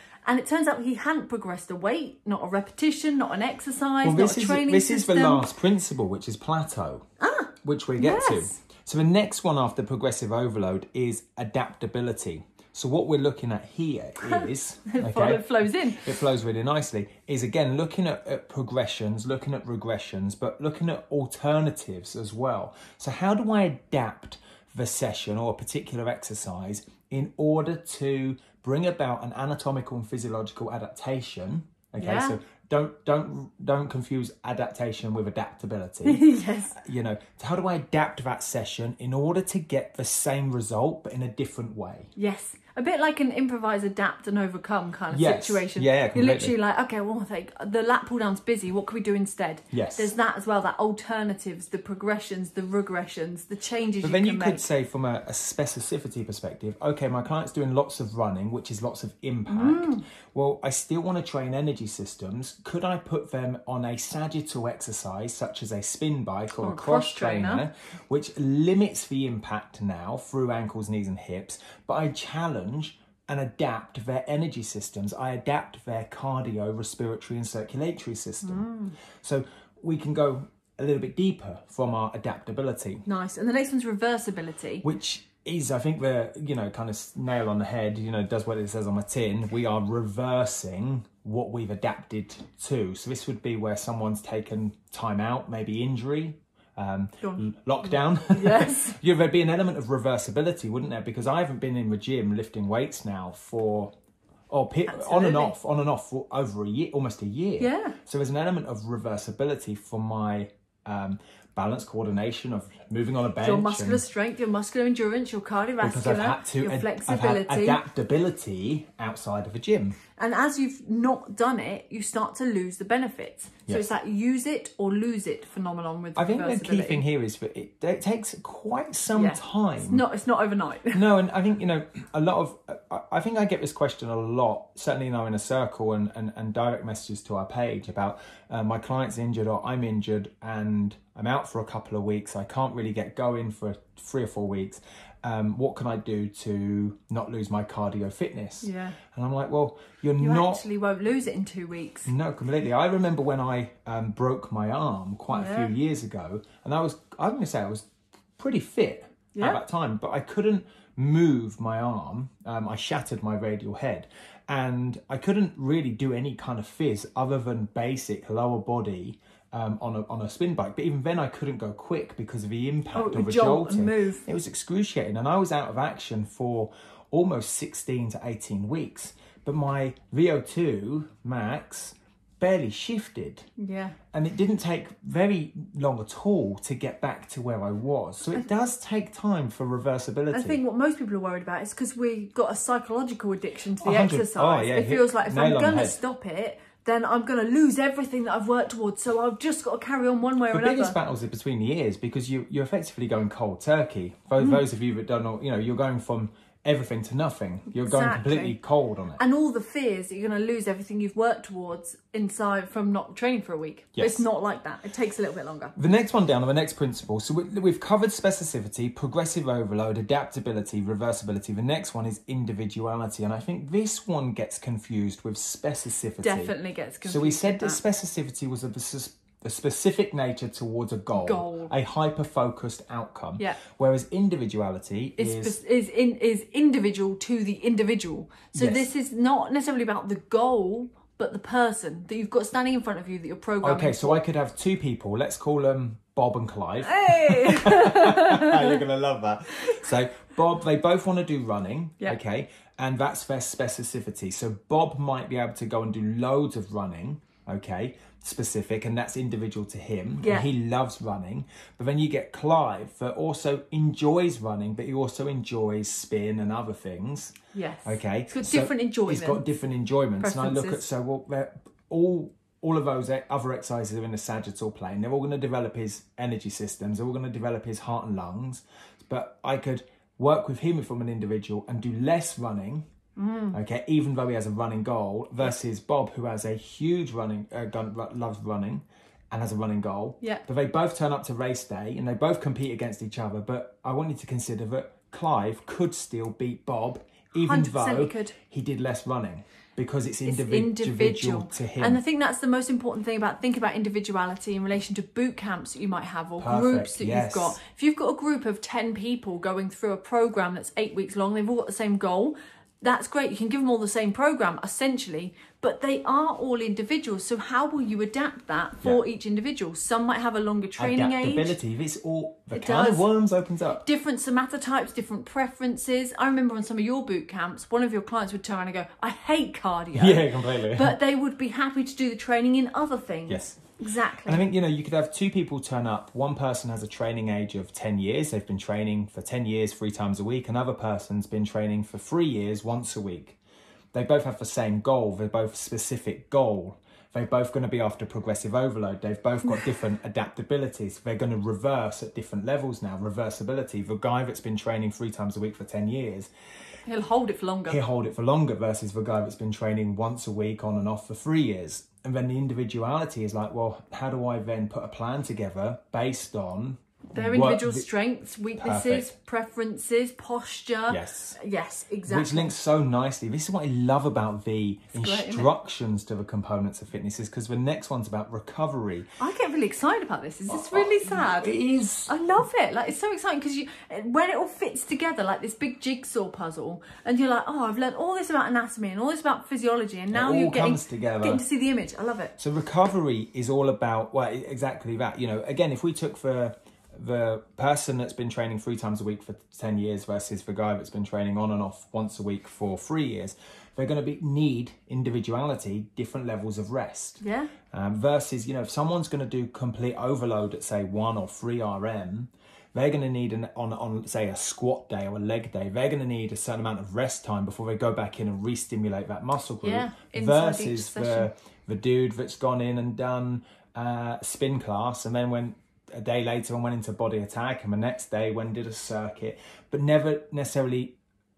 And it turns out he hadn't progressed a weight, not a repetition, not an exercise, Well, not this a is training this is the system. Ah, last principle, which is plateau, which we get yes. to. So the next one after progressive overload is adaptability. So what we're looking at here is Before it flows in. it flows really nicely is again looking at, at progressions looking at regressions but looking at alternatives as well so how do i adapt the session or a particular exercise in order to bring about an anatomical and physiological adaptation okay Yeah. so don't don't don't confuse adaptation with adaptability yes. you know how do i adapt that session in order to get the same result but in a different way Yes. A bit like an improvise, adapt, and overcome kind of Yes. situation. Yeah, yeah, You're completely. literally like, okay, well, like, the lap pull down's busy. What can we do instead? Yes. There's that as well. That alternatives, the progressions, the regressions, the changes. But then you you can could make. say, from a, a specificity perspective, okay, my client's doing lots of running, which is lots of impact. Well, I still want to train energy systems. Could I put them on a sagittal exercise, such as a spin bike or, a cross, trainer, which limits the impact now through ankles, knees, and hips? But I challenge and adapt their energy systems. I adapt their cardio, respiratory, and circulatory system. So we can go a little bit deeper from our adaptability Nice. And the next one's reversibility. which is I think the you know kind of s- nail on the head. You know, does what it says on my tin. We are reversing what we've adapted to. So this would be where someone's taken time out, maybe injury. Um, l- lockdown. Yes. yeah, there'd be an element of reversibility, wouldn't there? Because I haven't been in the gym lifting weights now for, oh, pe- on Absolutely. and off, on and off for over a year, almost a year. Yeah. So there's an element of reversibility for my um, balance coordination of moving on a bench. your and- muscular strength, your muscular endurance, your because I've had cardiovascular, to your ad- I've had flexibility. adaptability outside of a gym. And as you've not done it, you start to lose the benefits. So Yes. it's that use it or lose it phenomenon with I think the key reversibility. thing here is that it, it takes quite some Yeah. It's time. not it's not overnight. no, and I think you know a lot of. I- I think I get this question a lot, certainly now in a circle and, and, and direct messages to our page about uh, my client's injured or I'm injured and I'm out for a couple of weeks. I can't really get going for three or four weeks. Um, what can I do to not lose my cardio fitness? Yeah. and I'm like, well, you're You not actually won't lose it in two weeks. No, completely. I remember when I um, broke my arm quite a Yeah. few years ago, and I was, I'm going to say I was pretty fit Yeah. at that time, but I couldn't move my arm, um, I shattered my radial head. And I couldn't really do any kind of fizz other than basic lower body um, on, a, on a spin bike. But even then, I couldn't go quick because of the impact would of a Oh, jolt jolting. and move. It was excruciating. And I was out of action for almost 16 to 18 weeks. But my VO2 max barely shifted Yeah. and it didn't take very long at all to get back to where I was. So it does take time for reversibility. I think what most people are worried about is because we've got a psychological addiction to the A hundred- exercise. oh, yeah, it hit- feels like if nail I'm on the going to head. stop it, then I'm going to lose everything that I've worked towards. So I've just got to carry on one way or the another. biggest battles are between the ears because you you're effectively going cold turkey. For Mm. those of you that don't know, you know you're going from everything to nothing. You're going Exactly. completely cold on it. and all the fears that you're going to lose everything you've worked towards inside from not training for a week. But Yes. It's not like that. It takes a little bit longer. The next one down are the next principles. So we, we've covered specificity, progressive overload, adaptability, reversibility. The next one is individuality, and I think this one gets confused with specificity. Definitely Ah. gets confused. So we said with that that. specificity was of a, sus- a specific nature towards a goal, Goal. a hyper focused outcome. Yeah. Whereas individuality is, is spec- is in is individual to the individual. So Yes. this is not necessarily about the goal, but the person that you've got standing in front of you that you're programming. okay. So I could have two people. Let's call them Bob and Clive. Hey! You're gonna love that. So Bob, they both want to do running. Yeah. Okay. And that's their specificity. So Bob might be able to go and do loads of running. Okay. Specific, and that's individual to him. Yeah. And he loves running. But then you get Clive that also enjoys running, but he also enjoys spin and other things. yes. Okay. It's got So different He's got enjoyment. different enjoyments. And I look at Preferences. so well they're all all of those e- other exercises are in the sagittal plane. They're all going to develop his energy systems. They're all going to develop his heart and lungs. But I could work with him from an individual and do less running. Mm. Okay, even though he has a running goal versus Bob, who has a huge running, uh, gun, ru- loves running, and has a running goal. Yeah. But they both turn up to race day and they both compete against each other. But I want you to consider that Clive could still beat Bob, even 100% though he could. he did less running because it's, It's individ- individual to him. And I think that's the most important thing about think about individuality in relation to boot camps that you might have or groups Perfect, that yes. you've got. If you've got a group of 10 people going through a program that's 8 weeks long, they've all got the same goal, that's great. You can give them all the same program essentially, but they are all individuals. So how will you adapt that for Yeah. each individual? Some might have a longer training age. Adaptability. This all the can of does. worms opens up. Different somatotypes, different preferences. I remember on some of your boot camps, one of your clients would turn around and go, I hate cardio. Yeah, completely. but they would be happy to do the training in other things. Yes. Exactly. And I think, you know, you could have two people turn up. One person has a training age of 10 years. They've been training for 10 years, three times a week. Another person's been training for three years, once a week. They both have the same goal. They're both specific goal. They're both going to be after progressive overload. They've both got different adaptabilities. They're going to reverse at different levels now. Reversibility. The guy that's been training three times a week for 10 years, He'll hold it for longer. he'll hold it for longer versus the guy that's been training once a week on and off for three years. And then the individuality is like, well, how do I then put a plan together based on Their what individual the- strengths, weaknesses, Perfect. preferences, posture. Yes. Yes, Which exactly. links so nicely. This is what I love about the great, isn't it? instructions to the components of fitness is because the next one's about recovery. I get really excited about this. Is this really sad? Oh, It is. I love it. Like it's so exciting because you, when it all fits together, like this big jigsaw puzzle, and you're like, oh, I've learned all this about anatomy and all this about physiology, and now all you're getting comes together. getting to see the image. I love it. So recovery is all about well e- exactly that. You know, again, if we took the the person that's been training three times a week for ten years versus the guy that's been training on and off once a week for three years, they're going to be need individuality, different levels of rest. Yeah. Um, versus, you know, if someone's going to do complete overload at say one or three RM, they're going to need an on on say a squat day or a leg day. They're going to need a certain amount of rest time before they go back in and re-stimulate that muscle group. Yeah, inside each versus session. the the dude that's gone in and done uh, spin class and then went a day later and went into body attack and the next day went and did a circuit, but never necessarily